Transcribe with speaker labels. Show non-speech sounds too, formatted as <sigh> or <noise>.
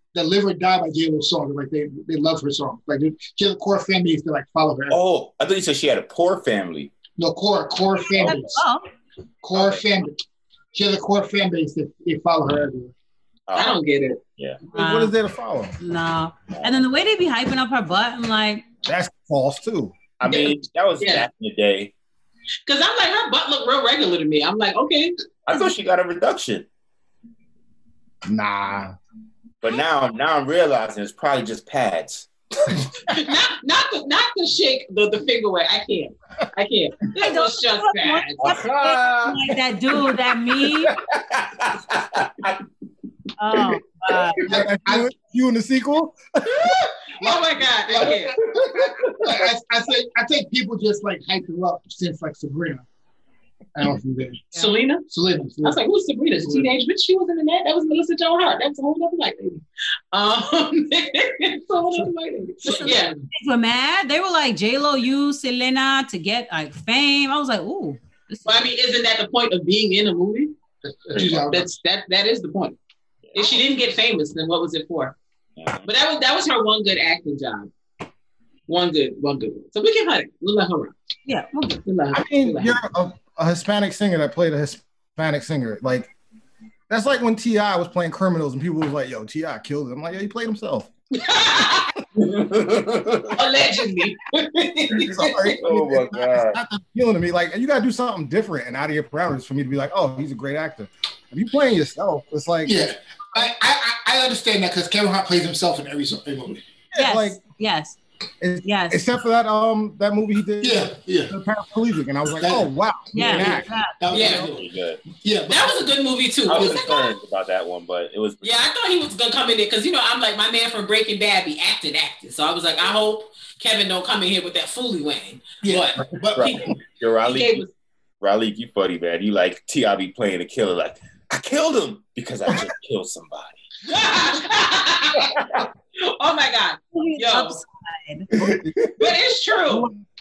Speaker 1: That live or die by J-Lo's song. Like they they love her song. Like they- she has a core fan base that like follow her.
Speaker 2: Oh, I thought you said she had a poor family.
Speaker 1: No core core fan base.
Speaker 3: Oh,
Speaker 1: Core fan base. She has a core fan base that they follow her everywhere.
Speaker 4: I don't get it. Yeah.
Speaker 5: What is there to follow?
Speaker 3: no. And then the way they be hyping up her butt, I'm like,
Speaker 5: That's false too.
Speaker 2: I mean, that was
Speaker 4: Yeah.
Speaker 2: back in the day.
Speaker 4: Because I'm like, her butt look real regular to me. I'm like, okay.
Speaker 2: I thought she got a reduction,
Speaker 5: Nah.
Speaker 2: But now now I'm realizing it's probably just pads. <laughs>
Speaker 4: not not the not the shake the, the finger way. I can't. I can't. It was just bad.
Speaker 3: like that dude, that me. <laughs> Oh, God.
Speaker 1: I, I,
Speaker 5: you in the sequel? <laughs>
Speaker 4: Oh my god. I can't.
Speaker 1: I, I think I think people just like hype her up since like Sabrina. I don't know if you did.
Speaker 4: Selena?
Speaker 1: Selena.
Speaker 4: I was like, who's Sabrina? The teenage bitch. She wasn't in that. That was Melissa Joan Hart. That's a whole other white lady. Um, <laughs> it's a whole other white lady. Yeah.
Speaker 3: They were mad. They were like, J Lo used Selena to get like fame. I was like, ooh. this is-
Speaker 4: Well, I mean, isn't that the point of being in a movie?
Speaker 1: That's usually how it goes.
Speaker 4: That's that. That is the point. If she didn't get famous, then what was it for? But that was that was her one good acting job. One good, one good one. So we give her that. We'll let her rock.
Speaker 3: Yeah, we'll
Speaker 4: We'll let her.
Speaker 5: I mean,
Speaker 4: we'll let
Speaker 5: you're
Speaker 4: her.
Speaker 5: a, a Hispanic singer that played a Hispanic singer. Like, that's like when T.I. was playing criminals and people was like, yo, T.I. killed him. I'm like, yeah, he played himself. <laughs>
Speaker 4: Allegedly. <laughs>
Speaker 5: Sorry. <laughs>
Speaker 2: Oh my god.
Speaker 5: Not that appealing to me. Like, you got to do something different and out of your parameters for me to be like, oh, he's a great actor. If you playing yourself, it's like,
Speaker 1: Yeah, I I, I understand that because Kevin Hart plays himself in every, every movie.
Speaker 3: Yes,
Speaker 5: like,
Speaker 3: yes,
Speaker 5: it's-
Speaker 3: yes.
Speaker 5: except for that um that movie he did,
Speaker 1: Yeah, yeah,
Speaker 5: the paraplegic, and I was like, oh wow,
Speaker 3: yeah, yeah.
Speaker 5: act.
Speaker 1: that was
Speaker 4: Yeah.
Speaker 2: Really good.
Speaker 1: yeah. But,
Speaker 4: That was a good movie too.
Speaker 2: I was
Speaker 4: Wasn't that good?
Speaker 2: concerned about that one, but it was.
Speaker 4: Yeah, I thought he was gonna come in there because you know I'm like my man from Breaking Bad be acting acting. So I was like, I hope Kevin don't come in here with that fooly wang.
Speaker 1: yeah,
Speaker 4: But
Speaker 1: but
Speaker 2: Right.
Speaker 4: he,
Speaker 2: Yo,
Speaker 4: he gave
Speaker 2: Raleigh, Raleigh, you funny man. You like T.I. be playing a killer. Like I killed him because I just <laughs> killed somebody. <laughs>
Speaker 4: oh my god. Yo.
Speaker 3: Upside.
Speaker 4: But it's true.